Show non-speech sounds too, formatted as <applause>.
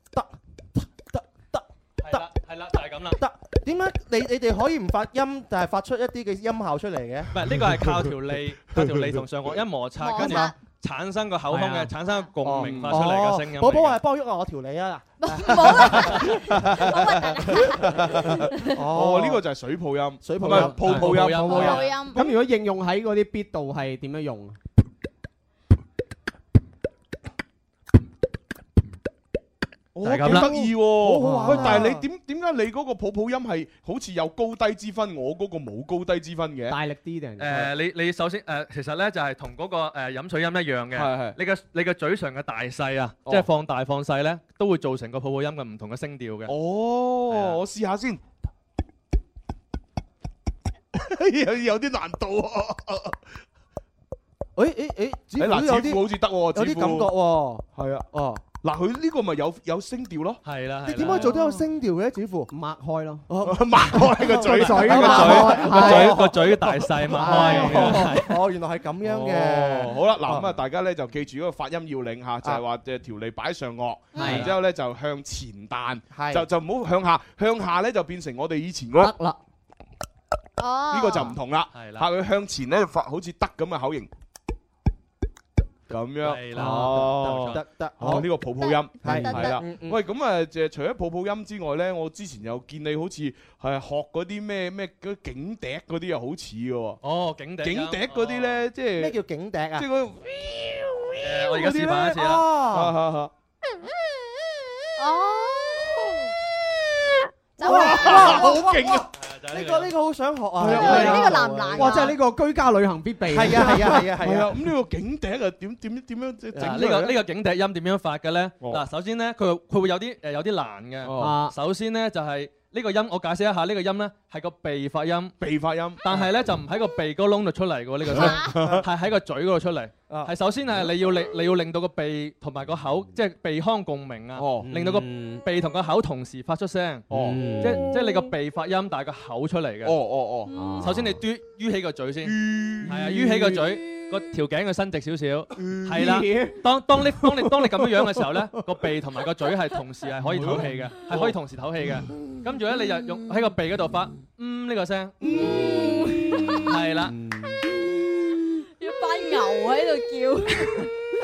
得得得，係啦係啦就係咁啦。點解你你哋可以唔發音，但係發出一啲嘅音效出嚟嘅？唔係呢個係靠條脷，靠條脷同上顎一摩擦，摩跟住擦產生個口腔係啊嘅產生個共鳴發出嚟嘅聲音嚟嘅。寶寶係幫我喐下我條脷啊！ <laughs> 哦，呢個就係水泡音，水泡唔係音泡泡音，抱抱音咁如果應用喺嗰啲 beat 度係點樣用？哦，就係咁幾啦。得意喎！好好玩啊。喂，但係你點點解你嗰個普普音係好似有高低之分，我嗰個冇高低之分嘅？大力啲定誒，你你首先誒，其實咧就係同嗰個誒飲水音一樣係嘅係，你嘅你嘅嘴唇嘅大細啊，哦即係放大放細咧，都會造成個泡泡音嘅唔同嘅聲調嘅。啊哦，我試下先。 <laughs> 有有啲難度啊！ <laughs> 誒誒誒，誒嗱，有似乎好似得喎，有啲感覺喎。係啊，哦，嗱，佢呢個咪有有聲調咯，係啦你點解做得有聲調嘅？似乎擘開咯，擘開個 <laughs> 嘴，個啊嘴個嘴個嘴個嘴大細擘開咁樣。哦哦，原來係咁樣哦嘅。啊好啦，嗱咁啊，大家咧就記住嗰個發音要領嚇，就係話誒條脷擺上顎，係然之後咧就向前彈，係就就唔好向下，向下咧就變成我哋以前嗰得啦，呢個就唔同啦，係嚇佢向前咧發好似得咁嘅口型。咁樣，係啦哦，得得哦，呢個泡泡音得係得係啦嗯。嗯喂，咁啊，誒，除咗泡泡音之外咧，我之前又見你好似係學嗰啲咩咩嗰景笛嗰啲又好似嘅喎。哦，景笛音景笛嗰啲咧，即係咩叫景笛啊？即係嗰誒，我而家示範一次啦。啊！哇走啊哇好勁啊！呢個呢個好想學啊！係啊呢個難唔難啊哇真係呢個居家旅行必備係啊係啊係啊係係啊，啊！咁呢個景笛啊，點點點樣整出嗱，呢個嚟啊呢呢個景笛音點樣發嘅咧？嗱，首先咧，佢佢會有啲誒有啲難哦嘅。啊首先咧就係呢個音，我解釋一下，呢個音咧係個鼻發音，鼻發音，但係咧就唔喺個鼻哥窿度出嚟嘅喎，呢 <laughs> 個聲係喺個嘴嗰度出嚟。啊係首先係你要令你要令到個鼻同埋個口，嗯即係鼻腔共鳴啊，令到個鼻同個口同時發出聲。哦即即係你個鼻發音，但係個口出嚟嘅。哦哦哦，首先你嘟於起個嘴先，係啊，於起個嘴，個條頸佢伸直少少，係啦。當當你當你當你咁樣樣嘅時候咧，個鼻同埋個嘴係同時係可以唞氣嘅，係可以同時唞氣嘅。跟住咧，你就用喺個鼻嗰度發嗯呢個聲，嗯係啦。嗯 <laughs> 要班牛喺度